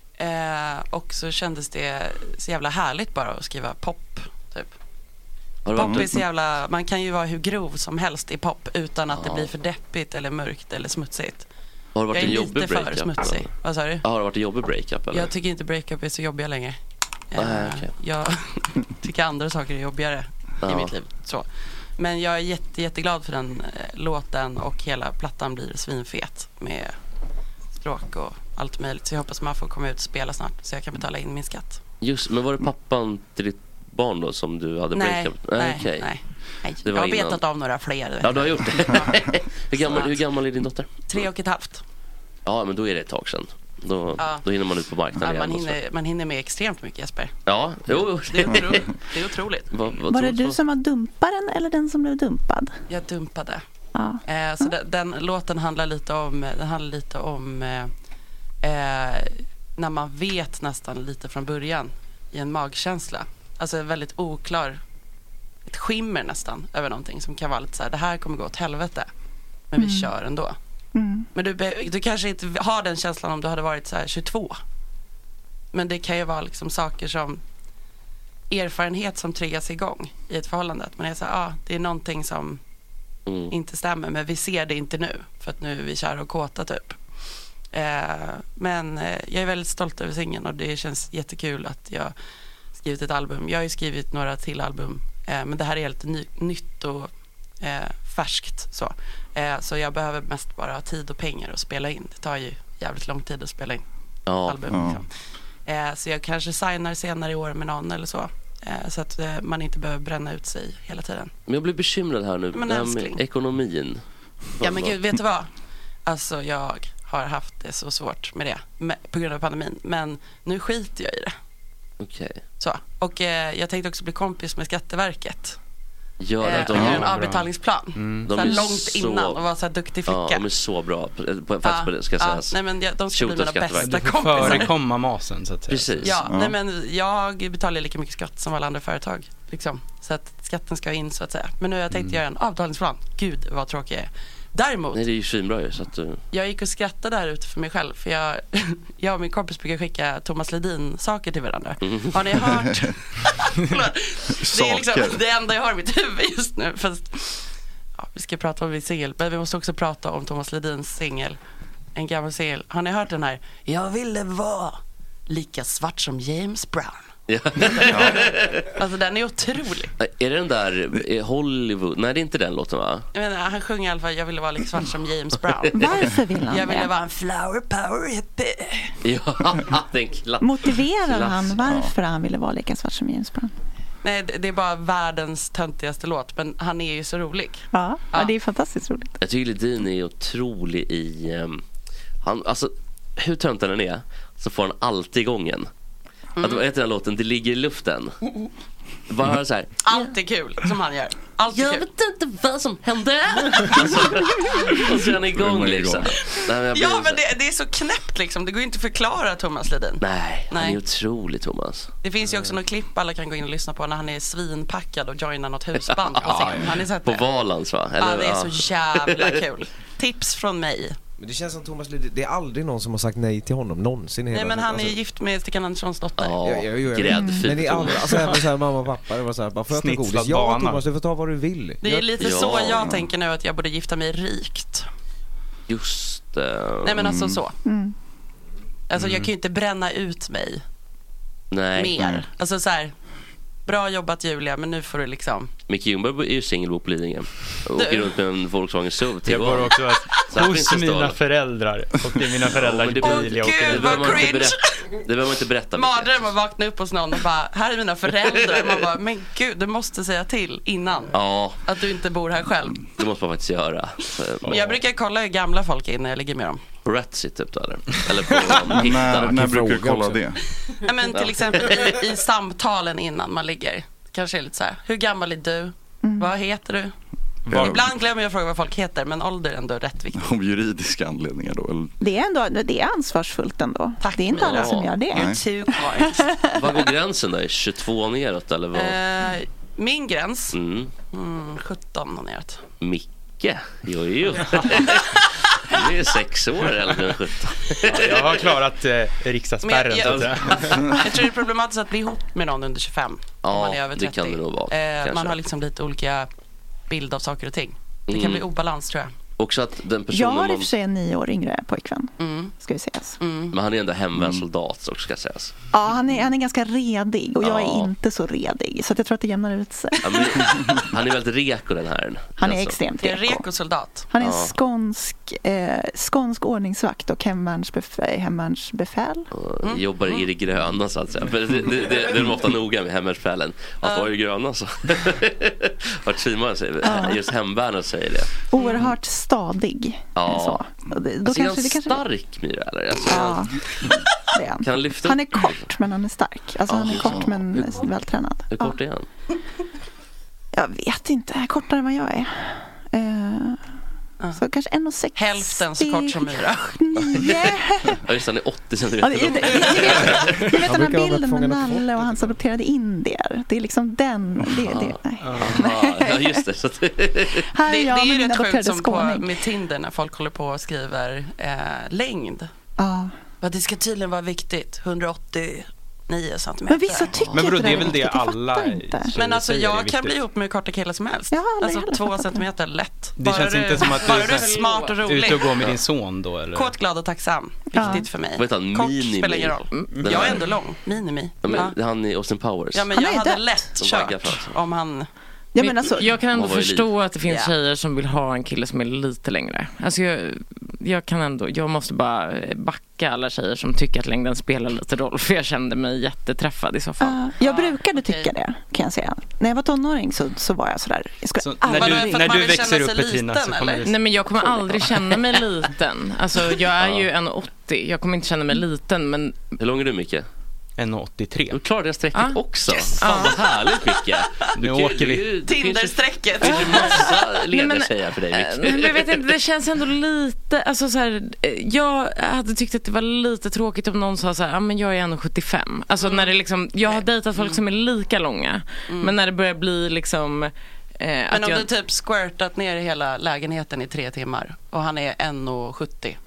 Eh, och så kändes det så jävla härligt bara att skriva pop. Typ. Har du Pop är varit så jävla, man kan ju vara hur grov som helst i pop utan att det Ja. blir för deppigt eller mörkt eller smutsigt. Har det varit jag är en jobbig lite breakup? för smutsig. eller? Vad sa du? Ja, Har det varit en jobbig breakup eller? Jag tycker inte breakup är så jobbiga längre. Nej, Eh, okej. Jag tycker andra saker är jobbigare i Ja. mitt liv. Så. Men jag är jätte, jätteglad för den eh, låten och hela plattan blir svinfet med språk och allt möjligt. Så jag hoppas man får komma ut och spela snart så jag kan betala in min skatt. Just, men var det pappan till ditt barn då som du hade Mm. Nej, breakup? nej, okej. nej, nej. Det Jag var har innan. betat av några fler. vet Ja, du. du har gjort det. hur, gammal, hur gammal är din dotter? Tre och ett halvt. Ja, men då är det ett tag sedan. Då, Ja. då hinner man ut på marknaden Ja, man, igen. och så. hinner, man hinner med extremt mycket Jesper. Ja, jo, jo. Det är otroligt. Det är otroligt. Vad- vad Var det tror du som var dumparen eller den som blev dumpad? Jag dumpade. Eh, så de- den, låten handlar lite om, den handlar lite om eh, eh, när man vet nästan lite från början i en magkänsla. Alltså en väldigt oklar, ett skimmer nästan över någonting som kan vara lite så här, det här kommer gå åt helvete, men vi Mm. kör ändå. Mm. Men du, be- du kanske inte har den känslan om du hade varit så här 22. Men det kan ju vara liksom saker som erfarenhet som triggas igång i ett förhållande. Att man är så här, ah, det är någonting som Mm. inte stämmer men vi ser det inte nu för att nu är vi kära och kåta typ. Eh, men eh, jag är väldigt stolt över singeln och det känns jättekul att jag skrivit ett album. Jag har ju skrivit några till album eh, men det här är helt ny- nytt och eh, färskt så. Eh, så jag behöver mest bara ha tid och pengar att spela in. Det tar ju jävligt lång tid att spela in Ja. album. Ja. Liksom. Eh, så jag kanske signar senare i år med någon eller så. Eh, så att eh, man inte behöver bränna ut sig hela tiden. Men jag blir bekymrad här nu. Men Det här med älskling. ekonomin. Ja men gud, vet du vad? Alltså jag har haft det så svårt med det med, på grund av pandemin. Men nu skiter jag i det. Okej. Så. Och eh, jag tänkte också bli kompis med Skatteverket. Gör Eh, att de- jag gör en Ja, bra. avbetalningsplan. Mm. Så här De är långt så- innan och vara så här duktig flicka. Ja, de är så bra. På, på, faktiskt på det ska Ja, sägas. nej, men jag- de ska bli Shoot och mina Skatteverket. bästa kompisar. Förekomma masen så att säga. Precis. Ja, Nej, men jag betalar lika mycket skatt som alla andra företag. Liksom. Så att skatten ska in så att säga. Men nu har jag tänkt Mm. göra en avbetalningsplan. Gud vad tråkig jag är. Däremot, Nej, det är ju svinbra ju. Så att, eh, jag gick och skrattade där ute för mig själv för jag, jag och min kompis brukar skicka Thomas Ledin saker till varandra. Mm. Har ni hört? det är liksom Saker. det enda jag har i mitt huvud just nu. Fast, ja, vi ska prata om min singel, men vi måste också prata om Thomas Ledins singel. En gammal singel. Har ni hört den här? Jag ville vara lika svart som James Brown. ja. Alltså den är otrolig. Är det den där eh, Hollywood? Nej, det är inte den låten va? Jag menar, han sjunger i alla fall Jag ville vara lika svart som James Brown. Varför vill han Jag ville det? vara en flower power hippie. Ja, den klass. Motiverar klass- han varför han ville vara lika svart som James Brown? Nej, det det är bara världens töntigaste låt, men han är ju så rolig. Ja, ja. det är fantastiskt roligt. Jag tycker Ledin är otrolig i... ehm, han, alltså, hur töntig den är så får han alltid igång en. Att, Mm. vad heter den här låten? Det ligger i luften. Bara så här. Allt är kul som han gör. Allt är Jag kul. vet inte vad som hände. Och så är han Då är igång man igång. liksom. Nej, men jag blir Ja, så- men det, det är så knäppt liksom. Det går ju inte att förklara Thomas Ledin. Nej, han Nej. är otrolig Thomas. Det finns ju också något klipp alla kan gå in och lyssna på när han är svinpackad och joinar något husband på scen. Har ni sett På det? Valans va? Ja, det är så jävla kul. Tips från mig. Men det känns som Thomas Ledin, det är aldrig någon som har sagt nej till honom någonsin i hela Nej, men livet. han är ju Alltså, gift med Stickan Anderssons dotter. jag- jag- jag- Men det är aldrig, alltså även såhär mamma och pappa, det var såhär, bara får jag ta Snitslad godis? Ja bana. Thomas, du får ta vad du vill. Det är Jag- lite så jag tänker nu att jag borde gifta mig rikt. Just eh, det. Nej men alltså så. Mm. Alltså jag Mm. kan ju inte bränna ut mig Nej. Mm. mer. Alltså så här, bra jobbat Julia men nu får du liksom. Micke Ljungberg är ju singelbo på Lidingö. Och Åker runt med en Volkswagen SUV till Jag bor Val. också att- Så här finns Hos det mina stål. föräldrar. Och det är mina föräldrar Ja, men i det- bil jag Åh, åker gud, i. Det behöver man inte berätta. Det behöver man inte berätta. Micke. Mardröm att vakna upp hos någon och bara, här är mina föräldrar. Man bara, men gud du måste säga till innan. Ja, Att du inte bor här själv. det måste man faktiskt göra. Så, Men jag brukar kolla hur gamla folk är när jag ligger med dem. På Ratsit typ då eller? Eller på um, När, när brukar du kolla det? Nej, men Ja. till exempel i, i samtalen innan man ligger. Kanske är lite så här, hur gammal är du? Vad heter du? Var- Ibland glömmer jag fråga vad folk heter, men ålder är ändå rätt viktigt. Av juridiska anledningar då? Eller? Det är, ändå, det är ansvarsfullt ändå. det är inte Mia. alla som gör det. Nej. Two cards. Vad går gränsen då? Är 22 neråt eller vad? Eh, min gräns? Mm. Mm, 17 och neråt. Micke? Jo, jo. Du är sex år äldre än 17. Jag har klarat eh, riksdagsspärren. Men jag- så att säga. Jag tror det är problematiskt att bli ihop med någon under 25. om Ja, man är över det 30. kan det nog vara, Eh, kanske. man har liksom lite olika bild av saker och ting. Det kan Mm. bli obalans tror jag. Också att den Jag personen har i och man... för sig en nio år yngre pojkvän. Mm. Ska vi sägas. Men han är ändå hemvänd soldat också ska sägas. Ja, han är, han är ganska redig och jag Ja. är inte så redig. Så att jag tror att det jämnar ut sig. Ja, men- Han är väldigt reko den här. Han är Alltså. extremt Det är reko. rekosoldat. Han är en Ja. skånsk, eh, skånsk ordningsvakt och hemvärnsbefäl. hemvärnsbefäl. Och Mm. Jobbar i det gröna så att säga. För Det, det, det, det är de ofta noga med hemvärnsbefälen. Att vara i det gröna så. Vart simaren säger Ja. Just hemvärnet säger det. Oerhört stadig. Ja. Så. Och det- Då Alltså, är han kanske, det kanske... stark Myra eller? Alltså, Ja, det är han. Kan han lyfta Han är upp? kort men han är stark. Alltså, han är Ja. kort men vältränad. Hur kort är han? Jag vet inte, kortare än vad jag är. Eh, Så kanske 1,60. Hälften så kort som Myra. Ja just det, han är 80 Ja, centimeter det- lång. det- det- Jag vet den Han här brukar ha varit bilden med fångad på Nalle och hans adopterade indier. Det är liksom den. Det, det, nej. Aha, ja just det. Så att... Här är det, jag det med är ju min rätt adopterade sjukt som på, skåning. med Tinder när folk håller på och skriver eh, längd. Ja. Bara, Det ska tydligen vara viktigt, 189 centimeter. Men vissa tycker Men vadå, inte det är väl det viktigt, jag alla fattar inte. tjejer Men alltså säger är jag viktigt. kan bli ihop med hur korta killar som helst. aldrig alltså heller två fattat det. centimeter lätt. Det känns inte som att du bara är du är så här- smart och rolig. Ute och går med din son då eller? Kåt, glad och tacksam. Ja. Viktigt för mig. Vad heter han? Kort Minimi? spelar ingen roll. Mm, Den Jag här- är ändå lång. Minimi. Ja, Ja. men, han i Austin Powers. Ja, men Han jag har ju hade dött. lätt Som vaggar för kört sig. om han... Ja, men alltså, jag kan ändå Hon var ju förstå liten. att det finns Ja. tjejer som vill ha en kille som är lite längre. Alltså jag, jag kan ändå, jag måste bara backa alla tjejer som tycker att längden spelar lite roll. För jag kände mig jätteträffad i så fall. Ja, jag brukade tycka det, kan jag säga. När jag var tonåring så, så var jag sådär. Jag skulle Så när aldrig... du, när du växer upp Petina så kommer det... Nej men jag kommer aldrig känna mig liten. Alltså jag är ju 1,80. Jag kommer inte känna mig liten men Hur lång är du Micke? 1,83. Du klarade det strecket Ah. också. Fan vad härligt Micke. Nu kan- åker vi. du- du kan ju- Tinderstrecket. Det finns ju massa Nej, lediga men- tjejer för dig Eh, Micke. Nej, men jag vet inte, det känns ändå lite, alltså så här, eh, jag hade tyckt att det var lite tråkigt om någon sa så här, ah, men jag är 1,75. Alltså när det liksom, jag har dejtat folk som är lika långa, men när det börjar bli liksom Eh, Mm. Men att om jag... du typ squirtat ner i hela lägenheten i tre timmar och han är 1,70.